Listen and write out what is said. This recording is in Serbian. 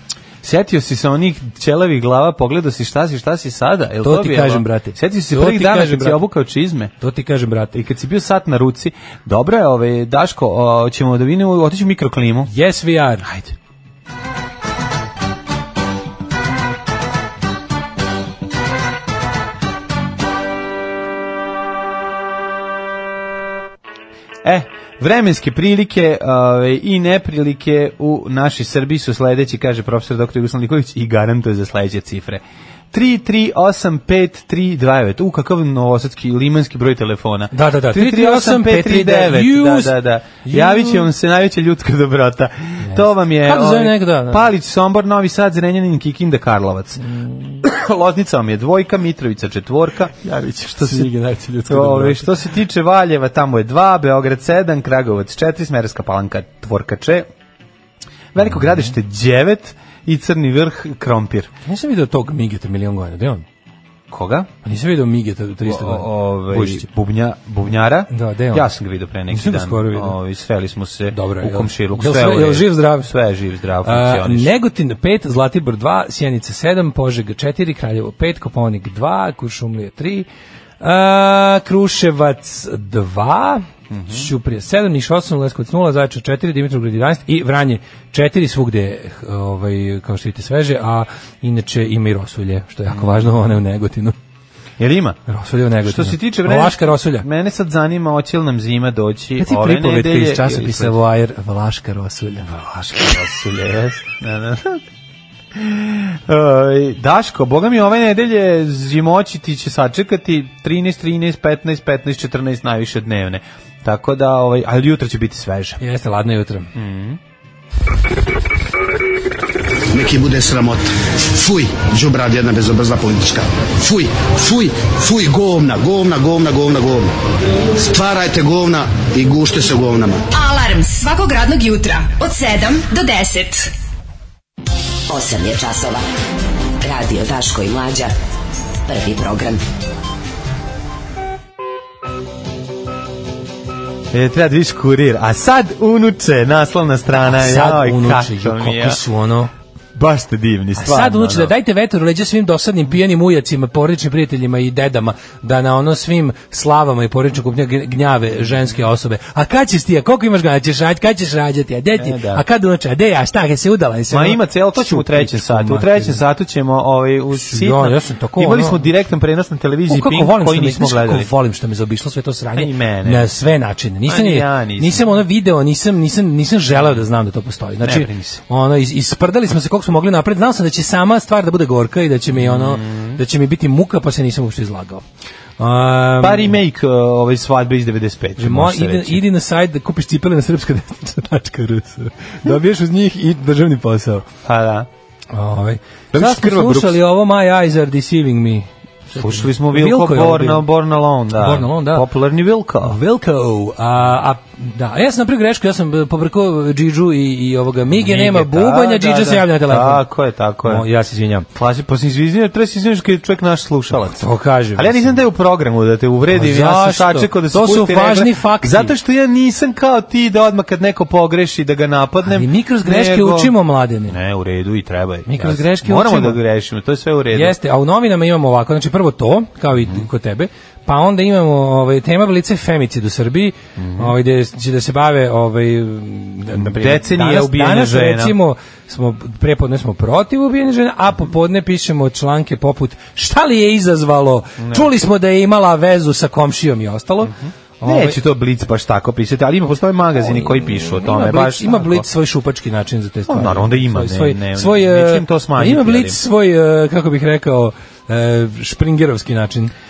Sjetio si se onih ćelavih glava, pogledao si šta si, šta si sada. Jel To ti bilo? kažem, brate. Sjetio si se To prvih ti dana kažem, kad si brate. obukao čizme. To ti kažem, brate. I kad si bio sat na ruci, dobro je, ove, Daško, o, ćemo da vidimo, otići u mikroklimu. Yes, we are. Ajde. E, vremenske prilike ove, i neprilike u našoj Srbiji su sledeći, kaže profesor dr. Jugoslav Nikolić, i garantuje za sledeće cifre. 338539. U, kakav novosadski limanski broj telefona. Da, da, da. 338539. Jus. Da, da, da. Javit će vam se najveća ljudska dobrota. To vam je Kako zove da, ovaj, nekog dana? Palić, Sombor, Novi Sad, Zrenjanin, Kikinda, Karlovac. Mm. Loznica vam je dvojka, Mitrovica četvorka. Javit će što se- generacije ljudskog Ove, što se tiče Valjeva, tamo je 2, Beograd 7, Kragovac 4, Smerska palanka Tvorkače, Veliko Mhm. gradište 9 i Crni vrh Krompir. Nisam vidio tog Migeta milion godina, gde je on? Koga? Pa nisam vidio Migeta 300 godina. Ove, Ovaj, Vučića. bubnja, bubnjara. Da, gde je on? Ja sam ga vidio pre neki Nisam ga dan. skoro vidio. Ove, sreli smo se Dobro, u jel- komšiluku. jel sve sve- u jel redu. živ, zdrav? Sve je živ, zdrav, A, funkcioniš. Negotin 5, Zlatibor 2, Sjenica 7, Požega 4, Kraljevo 5, Koponik 2, Kuršumlija 3, a, Kruševac 2, Mhm. Ćuprija 7, Niš 8, Leskovac 0, Zaječar 4, Dimitrovgrad 11 i Vranje 4, svugde je, h- ovaj, kao što vidite sveže, a inače ima i Rosulje, što je jako važno, ona je u Negotinu. Jel ima? Rosulje u Negotinu. Mhm. Što se tiče vremena... vremena, Vlaška Rosulja. Mene sad zanima hoće li nam zima doći Reci ove pripovetke nedelje. iz časopisa ili Wire, Vlaška Rosulja. Vlaška sledeće. Jes, da, da. Oj, Daško, boga mi ove nedelje zimoći ti će sačekati 13, 13, 15, 15, 14 najviše dnevne. Tako da, ovaj, ali jutro će biti sveže. Jeste, ladno jutro. Neki bude sramot. Fuj, džubrad jedna bezobrazna politička. Fuj, fuj, fuj, govna, govna, govna, govna, govna. Stvarajte govna i gušte se govnama. Alarm svakog radnog jutra od 7 do 10. 8 je časova. Radio Daško i Mlađa. Prvi program. E, treba da viš kurir. A sad unuče, naslovna strana. Sad joj, unuče, kako mi je. kako su ono... Baš ste divni, A stvarno. sad unuče da ono. dajte vetar u leđa svim dosadnim pijanim ujacima, porodičnim prijateljima i dedama, da na ono svim slavama i porodičnom kupnja gn- gnjave ženske osobe. A kad ćeš ti, a koliko imaš gana, ćeš rađati, kad ćeš rađati, a deti, E, da. a kad unuče, a de ja, šta, kad se udala, je se... Ma ono- ima celo, to ćemo u trećem Pičku satu. U materinu. trećem satu ćemo ovaj, u sitno. ja sam tako, Imali ono- smo direktan prenos na U, televiziji kako Pink volim koji što me, nismo znaš gledali. Kako volim što me zaobišlo sve to sranje. A i mene. Na sve načine. Nisam, A ni je- ja nisam. nisam. ono video, nisam, nisam, nisam želeo da znam da to postoji. Znači, Ne brini se. ono, is, isprdali smo se koliko smo mogli napred. Znao sam da će sama stvar da bude gorka i da će mi, ono, Mhm. da će mi biti muka, pa se nisam uopšte izlagao. Um, Pa remake uh, ovaj svadbe iz 95. Mo, može se idi, reći. idi na sajt da kupiš cipele na srpskadesnica.rs Dobiješ uz njih i državni posao. Pa da. Ovaj. Šta Da misliš smo Krva Brooks? slušali ovo My Eyes Are Deceiving Me? Slušali smo Vilko Vilko, je Born, ovo Borna, bio. Born Alone, da. Born Alone, da. Popularni Vilko. Wilco, a, a da, ja sam napravio grešku, ja sam e, pobrkao Džidžu i, i ovoga Mige, Mige, nema da, bubanja, da, Džidža da. se javlja na telefon. Tako je, tako je. O, ja se izvinjam. Klasi, pa se izvizinio, treba se izvinješ kad je čovjek naš slušalac. To kažem. Ali ja nisam da je u programu da te uvredim, Ma ja sam Pa zašto? sačekao da se To su pusti važni regle. fakti. Zato što ja nisam kao ti da odmah kad neko pogreši da ga napadnem. Ali mi kroz greške nego- učimo mladene. Ne, u redu i treba je. Mi kroz Ja sam- greške Moramo učimo. da grešimo, to je sve u redu. Jeste, a u novinama imamo ovako, znači prvo to, kao i kod tebe, pa onda imamo ovaj, tema blice femicid u Srbiji, Mhm. ovaj, gde će da se bave ovaj, da- na primjer, Mm, Decenije danas, ubijene danas, žena. recimo, smo, prepodne smo protiv ubijene žene, a popodne pišemo članke poput šta li je izazvalo, čuli smo da je imala vezu sa komšijom i ostalo, Ovaj- Mhm. Neće to Blitz baš tako pisati, ali ima postoje magazini koji pišu o tome. Ima Blitz, baš ima tako. Blitz svoj šupački način za te stvari. naravno da ima, ne, svoj, ne, svoj, neću eh, im to smanjiti, Ima ali- Blitz svoj, eh, kako bih rekao, eh, špringerovski način.